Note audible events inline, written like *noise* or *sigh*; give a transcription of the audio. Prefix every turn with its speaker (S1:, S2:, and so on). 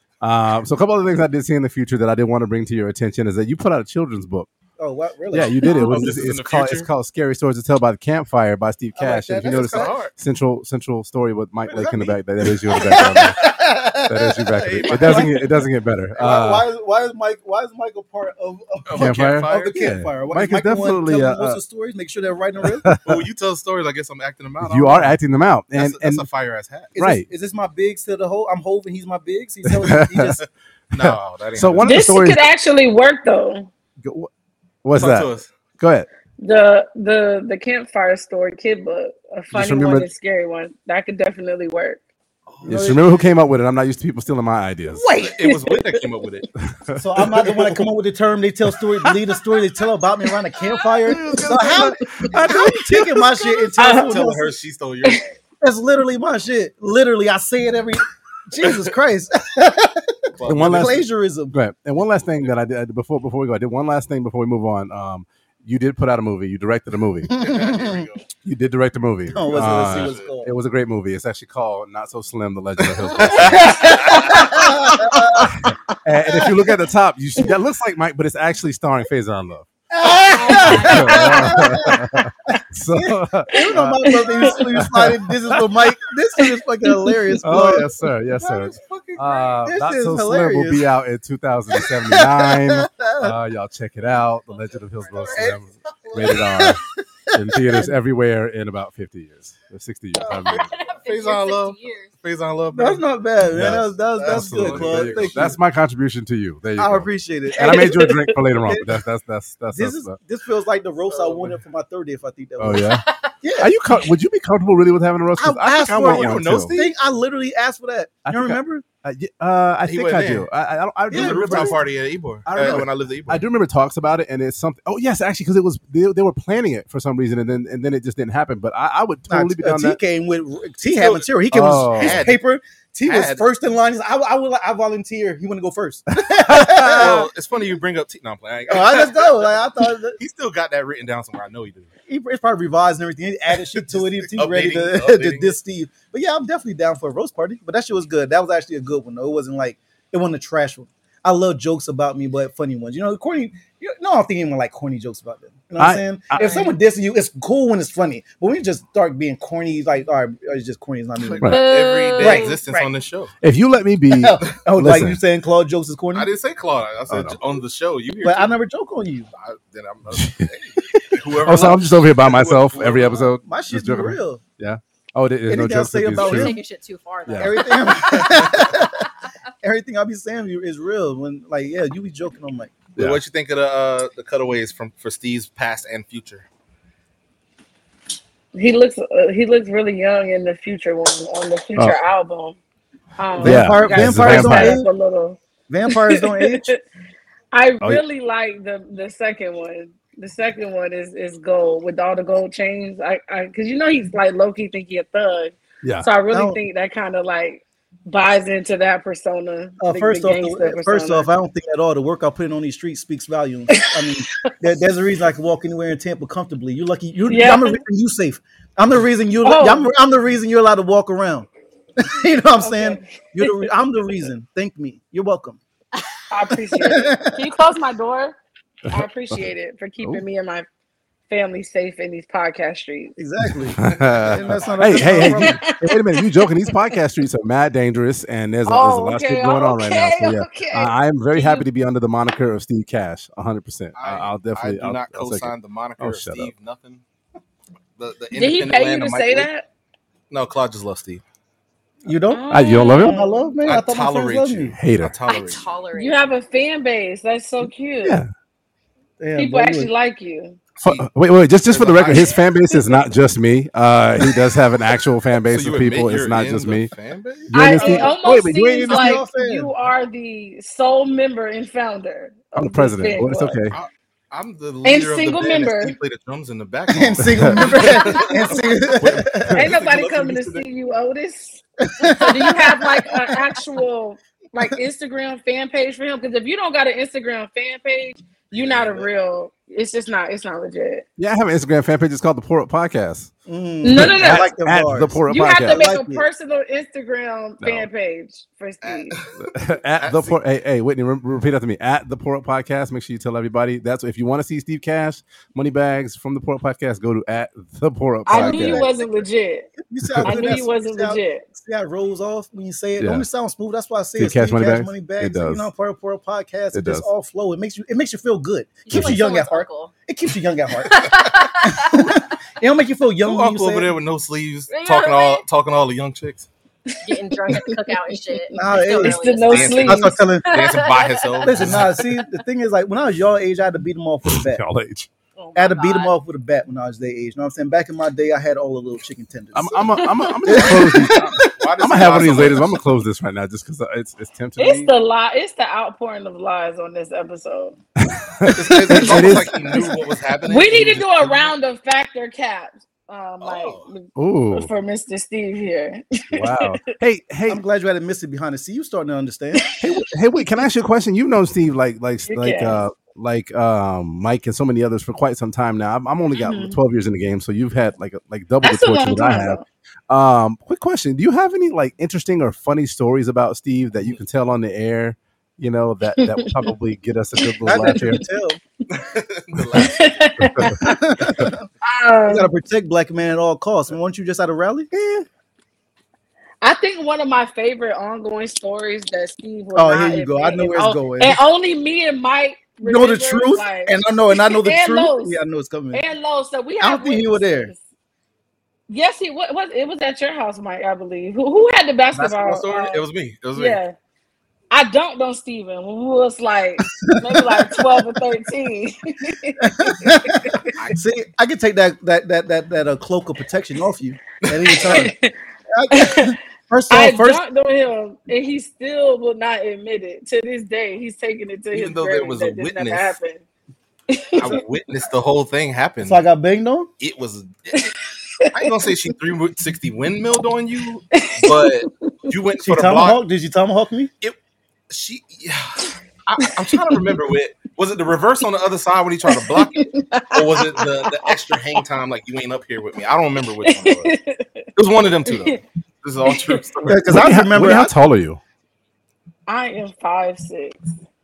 S1: Um, so a couple other things I did see in the future that I did want to bring to your attention is that you put out a children's book.
S2: Oh, what? Really?
S1: Yeah,
S2: *laughs*
S1: you did it.
S3: Oh,
S1: It's,
S3: this is in
S1: it's
S3: the
S1: called
S3: future?
S1: it's called Scary Stories to Tell by the Campfire by Steve
S2: I like
S1: Cash.
S2: that.
S1: and if you notice
S2: That's
S3: Kind
S1: that
S3: of hard.
S1: central central story with Mike
S3: Wait,
S1: Lake
S3: is
S1: in the
S3: that
S1: back, that that is you in the background. there. that is you back.
S2: *laughs*
S3: Hey,
S1: It
S3: Mike.
S1: doesn't get it doesn't get better.
S2: why,
S1: Uh,
S2: why, is, why is Mike? Why is Michael part of, of,
S3: Of a
S1: Campfire?
S2: of the
S1: Yeah.
S2: campfire? Why,
S1: Mike is
S2: Michael one
S1: definitely
S2: telling
S1: a- uh,
S2: most of the stories. Make sure they're
S1: *laughs*
S2: right and real.
S3: *laughs* Well, when you tell stories, I guess I'm acting them out. I
S1: you
S3: don't
S1: are
S3: know.
S1: acting them out, and
S3: that's a, that's
S1: and
S3: a fire ass hat.
S2: Is
S1: Right.
S2: This, is this my bigs to the whole? I'm Hove and he's my bigs. He's telling
S1: *laughs*
S2: he just
S3: No, that ain't.
S1: So
S3: it.
S1: one- of the
S4: This
S1: stories-
S4: could actually work though.
S1: go- wh- what's
S3: Talk
S1: that?
S3: to us.
S1: Go ahead.
S4: The the the campfire story kid book, a funny
S1: remember-
S4: one and scary one. That could definitely work.
S1: Just remember who came up with it. I'm not used to people stealing my ideas.
S2: wait.
S3: It was Wit that came up with
S1: *laughs*
S3: it.
S2: So I'm not the one that come up with the term. They tell story, lead a story. They tell about me around a campfire. So how, how you taking my shit and telling
S3: Telling
S2: someone
S3: her
S2: else?
S3: she stole
S1: *laughs*
S3: yours.
S2: That's literally my shit. Literally, I say it every.
S1: *laughs*
S2: Jesus Christ,
S3: Well,
S1: one last-
S2: plagiarism.
S1: Right. And one last thing that I did before before we go, I did one last thing before we move on. Um, you did put out a movie. You directed
S3: *laughs*
S1: a movie.
S3: Here we go.
S1: you did direct
S3: *laughs*
S1: a movie.
S2: Oh, let's, let's see
S1: Uh,
S2: what's going.
S1: *laughs* it was a great movie. It's actually called Not So Slim: The Legend
S3: *laughs*
S1: of Hillsborough. *laughs* and, and if you look at the top, you see, that looks like Mike, but it's actually starring
S3: *laughs*
S1: Faison Love. uh, *laughs* so,
S2: *laughs* You know my brother used to slide in this is for Mike. This shit is fucking hilarious, boy.
S1: oh yes, sir, yes,
S2: That
S1: sir.
S2: is fucking
S1: Uh,
S2: This
S1: Not
S2: is
S1: So Slim will be out
S2: hilarious.
S1: in 2079.
S2: great.
S1: Uh, y'all check it out. The Legend of Hillsborough Slim, rated R, in theaters everywhere in about 50 years, or 60 years. I mean,
S3: Phase on love. Phase on love.
S2: That's
S3: baby.
S2: not bad, man.
S1: Yes.
S2: That was, that was, that's
S1: absolutely. There
S2: good, Claude.
S1: you go.
S2: Thank you.
S1: That's my contribution to you. There you
S2: I
S1: go.
S2: appreciate it.
S1: And I made you a drink for later on. But that's that's that's that's.
S2: this
S1: that's
S2: is this feels like the roast I wanted for my 30th. I think that
S1: oh
S2: was.
S1: yeah.
S2: *laughs* Yeah.
S1: Are you? co- Would you be comfortable really with having a roast? 'Cause
S2: I asked
S1: I
S2: for it.
S1: want
S2: You
S1: one,
S3: don't know,
S1: too.
S3: Steve?
S2: I think I literally asked for that.
S1: I
S2: You don't
S1: think I-
S2: remember?
S1: Uh, y- uh, I
S3: He
S1: think
S3: went
S1: I
S3: there.
S1: do. I, I, don't- I,
S3: It was a
S1: do remember-
S3: rooftop party at Ebor.
S1: I don't
S3: uh,
S1: know.
S3: when I lived at Ebor.
S1: I do remember talks about it, and it's something. Oh yes, actually, because it was they, they were planning it for some reason, and then and then it just didn't happen. But I, I would
S2: Nah,
S1: totally be
S2: uh,
S1: down
S2: T
S1: that.
S2: came with T
S3: Still-
S2: had material. He came
S1: Oh.
S2: with his
S3: Had-
S2: paper. T was
S3: had.
S2: first in line. He's like, I, I will. I volunteer. He want to go *laughs* first. oh,
S3: well, it's funny you bring up T. No, I'm
S1: *laughs*
S3: playing.
S2: I just go. Like I *laughs* thought that-
S3: he still got that written down somewhere. I know he do.
S2: he, it's probably revised and everything. He added shit to it. He- He's ready to, *laughs*
S3: Updating,
S2: to
S3: updating.
S2: diss Steve. But yeah, I'm definitely down for a roast party. But that shit was good. That was actually a good one. Though it wasn't like it wasn't a trash one. I love jokes about me, but funny ones. You know, corny. You no, I don't think anyone like corny jokes about them. You know what I,
S1: I-
S2: am saying?
S1: I-
S2: if someone dissing you, it's cool when it's funny. But when you just start being corny, like, all right, it's just corny. It's not me.
S1: Right.
S3: Everyday
S2: Right,
S3: existence
S2: right.
S3: on this show.
S1: If you let me be,
S2: *laughs* oh, like
S1: *laughs* Listen.
S2: you saying Claude jokes is corny?
S3: I didn't say Claude. I said
S1: Oh,
S3: on the show. You hear?
S2: But I
S3: I,
S2: never joke on you.
S3: I, then I'm,
S1: *laughs*
S3: hey, whoever.
S1: oh, so I'm
S3: loves-
S1: just over here by
S2: *laughs*
S3: Whoever-
S1: myself
S3: whoever
S1: every
S3: loves-
S1: episode.
S2: My shit
S1: Just
S2: be
S1: joking.
S2: real.
S1: Oh, there- there's no
S2: Anything I
S1: jokes.
S2: say
S1: that these
S2: about
S5: You're
S1: are *laughs*
S2: him-
S1: true.
S2: *laughs*
S5: taking shit too far.
S1: Yeah.
S5: Though.
S2: Everything,
S1: *laughs*
S2: *laughs* everything I be saying you is real. When like, yeah, you be joking on like,
S3: But
S1: Yeah.
S3: What you think of the uh, the cutaways from for Steve's past and future?
S4: He looks uh, he looks really young in the future one on the future album. Um,
S1: Oh. Yeah,
S4: you guys
S1: he's a
S4: spiced
S1: vampire.
S4: it up a little.
S2: vampires
S4: *laughs*
S2: don't age. Uh,
S4: I
S1: Oh, yeah.
S4: really like the the second one. The second one is is gold with all the gold chains. I because you know he's like low key think he a thug.
S1: Yeah.
S4: So I really
S2: No.
S4: think that kind of like buys into that persona.
S2: Uh,
S4: the-
S2: first
S4: the
S2: off,
S4: gangster
S2: the, first
S4: persona.
S2: off, I don't think at all the work I put in on these streets speaks volumes. I
S4: *laughs*
S2: mean, there, there's a reason I can walk anywhere in Tampa comfortably. You're lucky. You,
S4: Yeah.
S2: I'm the reason you safe. I'm the reason you.
S4: Oh.
S2: I'm, I'm the reason you're allowed to walk around. *laughs* you know what I'm saying?
S4: Okay.
S2: You're the. re- I'm the reason. Thank me. You're welcome.
S4: I appreciate it. Can you close my door? I appreciate it for keeping
S1: Oh.
S4: me and my family safe in these podcast streets.
S1: *laughs*
S2: exactly.
S1: hey,
S2: And that's not
S1: hey, hey,
S2: that's not
S1: you- wait a minute! You joking? These podcast streets are mad dangerous, and there's a, there's a lot of shit going on right now. So yeah,
S4: Oh,
S1: Uh,
S4: okay.
S1: I I am very
S4: Can
S1: happy
S4: you-
S1: to be under the moniker of Steve Cash, 100. percent
S3: I-
S1: I'll
S3: I
S1: definitely.
S3: do
S1: I'll,
S3: not
S1: I'll take it.
S3: co-sign the moniker
S1: Oh,
S3: of
S1: shut
S3: Steve nothing. *laughs* The, the
S4: Did he
S3: independent
S4: pay you
S3: land
S4: to
S3: of
S4: say
S3: Mike Lee.
S4: that?
S3: No, Claude just loves Steve.
S2: You don't?
S1: Ah, you don't love him?
S2: I love man. I,
S3: I,
S2: thought my friends
S3: tolerate
S2: loved
S3: you.
S2: me.
S3: I
S1: Hater.
S5: I
S3: tolerate you.
S5: tolerate.
S4: You have a fan base. That's so cute.
S1: Yeah.
S2: Yeah,
S4: People
S2: but
S4: actually
S2: anyway.
S4: like you.
S1: Fu-
S3: He-
S1: Uh, wait, wait, just just for
S3: There's
S1: the
S3: a
S1: record,
S3: high-
S1: his fan base is not just me. Uh, he does have an actual fan base
S3: so you
S1: of
S3: admit
S1: people. It's
S3: you're
S1: not
S3: in
S1: just
S3: the
S1: me.
S3: Fan base?
S1: You
S4: I,
S1: understand?
S4: it
S2: Uh,
S4: almost
S1: wait, but you ain't
S4: seems
S1: even
S2: see
S4: like
S2: our fan.
S4: you are the sole member and founder
S1: I'm the
S4: of this
S1: president.
S4: fan
S1: Well, it's
S4: club.
S1: okay.
S3: I'm the leader of the
S4: single
S3: band. and
S4: member.
S3: Steve played the drums in
S4: *laughs*
S3: the
S2: and
S3: background. *laughs*
S2: single member and single
S4: Ain't
S3: Listen,
S4: nobody
S3: listen,
S4: coming to
S3: listen.
S4: see you, Otis. So do you have like an actual like Instagram fan page for him? Because if you don't got an Instagram fan page, you're not a real. It's just not. It's not legit.
S1: Yeah, I have an Instagram fan page. It's called the Pour Up Podcast.
S2: *laughs* Mm,
S4: No, no, no.
S2: I like them
S1: At
S2: bars.
S1: the Pour Up
S4: You have to
S1: Podcast.
S4: make
S2: like
S4: a
S2: it.
S4: personal Instagram
S1: No.
S4: fan page for Steve.
S1: *laughs* at the
S3: That's-
S1: Pour. Hey, hey, Whitney, re- repeat after me. At the Pour Up Podcast. Make sure you tell everybody. That's if you want to see Steve Cash, Money Bags from the Pour Up Podcast. Go to at the Pour Up
S4: I knew you
S1: Podcast.
S4: wasn't legit.
S2: You see how
S4: I
S2: good
S4: knew
S2: that-
S4: you wasn't
S2: see how-
S4: legit.
S2: See how it rolls off when you say it.
S1: Yeah.
S2: Don't it sound smooth? That's why I say
S1: Steve
S2: it's
S1: Cash
S2: Steve
S1: Money
S2: Cash
S1: Bags?
S2: money bags.
S1: It
S2: You
S1: does.
S2: know, part of, part of podcast.
S1: It
S2: It
S1: does.
S2: just all flow. It makes you. It makes you feel good.
S5: You
S2: keeps
S5: like
S2: you young at
S5: someone's
S2: heart.
S5: uncle.
S2: It keeps you young at heart.
S4: *laughs*
S2: it don't make you feel young
S3: Who
S2: when you
S3: uncle
S2: say
S3: over there
S2: it.
S3: with no sleeves,
S5: You know
S3: talking
S5: what I mean?
S3: all talking to all the young chicks,
S5: Getting drunk at the cookout and shit.
S2: *laughs* Nah,
S5: It's still
S2: it-
S4: It's
S5: early
S4: the
S5: as
S4: no
S5: fuck.
S4: sleep.
S2: I start telling.
S3: dancing by herself.
S2: Listen, nah. See, the thing is, like when I was your age, I had to beat them off with a *laughs* bat.
S1: Y'all age.
S5: Oh
S2: I
S5: my
S2: had to beat them
S5: God.
S2: off with a bat when I was their age. You know what I'm saying? Back in my day, I had all the little chicken tenders.
S1: I'm. I'm. A, I'm. A,
S4: *laughs*
S1: I'm gonna close these.
S3: Why does
S1: I'm
S3: he
S1: gonna
S3: lie
S1: have one of
S3: so
S1: these ladies.
S3: much?
S1: I'm gonna close this right now just because it's it's tempting
S4: It's
S1: me.
S4: the lie. It's the outpouring of lies on this episode.
S3: It's, it's, it's
S1: *laughs* It
S3: almost
S1: is-
S3: like he knew what was happening.
S4: We
S3: and he
S4: need to
S3: was
S4: do
S3: just *laughs*
S4: a
S3: doing it.
S4: round of factor caps, um, like
S3: Oh.
S1: Ooh,
S4: for Mr. Steve here.
S1: wow. Hey, hey,
S2: I'm glad you had to miss it behind the sea. You starting to understand?
S1: hey, wait- hey, wait, can I ask you a question? You've known Steve like like
S4: You
S1: like
S4: can.
S1: uh like um Mike and so many others for quite some time now. I'm, I'm only got
S4: Mhm.
S1: 12 years in the game, so you've had like like double
S4: That's
S1: the
S4: a
S1: torture
S4: long
S1: that I
S4: time
S1: have.
S4: though.
S1: Um, quick question. Do you have any like interesting or funny stories about Steve that you can tell on the air? You know, that that
S4: *laughs*
S1: would probably get us a good little
S2: Not
S1: laugh
S2: that you
S1: here.
S2: can tell.
S3: The laugh.
S2: You
S4: um,
S2: gotta protect black man at all costs. And weren't you just at a rally?
S1: Eh,
S4: I think one of my favorite ongoing stories that Steve will
S2: Oh,
S4: not
S2: here you go. I
S4: admit,
S2: know where
S4: and,
S2: it's
S4: o-
S2: going.
S4: and only me and Mike
S2: You know the
S4: remember,
S2: truth,
S4: like-
S2: and I know, and I know the
S4: *laughs* And
S2: truth.
S4: Lowe's.
S2: Yeah, I know it's coming.
S4: and low. So we
S2: I
S4: have
S2: don't think you were there.
S4: witnesses. Yes, he was. was it was at your house, Mike? I believe. Who, who had the
S3: Basketball
S4: basketball? *laughs*
S3: story.
S4: um,
S3: It was me. It was me.
S4: Yeah. I dunked on Steven when we was like maybe
S2: *laughs*
S4: like 12 or 13.
S2: *laughs*
S4: *laughs*
S2: See, I could take that that that that that uh, cloak of protection off you at any time.
S4: *laughs*
S2: First
S4: I
S2: off, first
S4: dunked on him and he still will not admit it. To this day, he's taking it to
S3: Even
S4: his
S3: though there
S4: grave
S3: was a
S4: that this never
S3: witness.
S4: happened.
S3: I witnessed the whole thing happen.
S2: it's like I banged on.
S3: it was. I ain't gonna say she 360 windmilled on you, but you went
S2: She
S3: for the block.
S2: tomahawk. Did you tomahawk me?
S3: She. Yeah, I, I'm trying to remember. What was it? The reverse on the other side when he tried to block it, or was it the, the extra hang time? Like you ain't up here with me. I don't remember which one it was. It was one of them two though. This is
S4: *laughs*
S3: all true story.
S2: Because
S1: Whitney,
S2: I
S1: how-
S2: remember.
S1: Whitney, how
S2: I,
S1: tall are you?
S4: I am five six.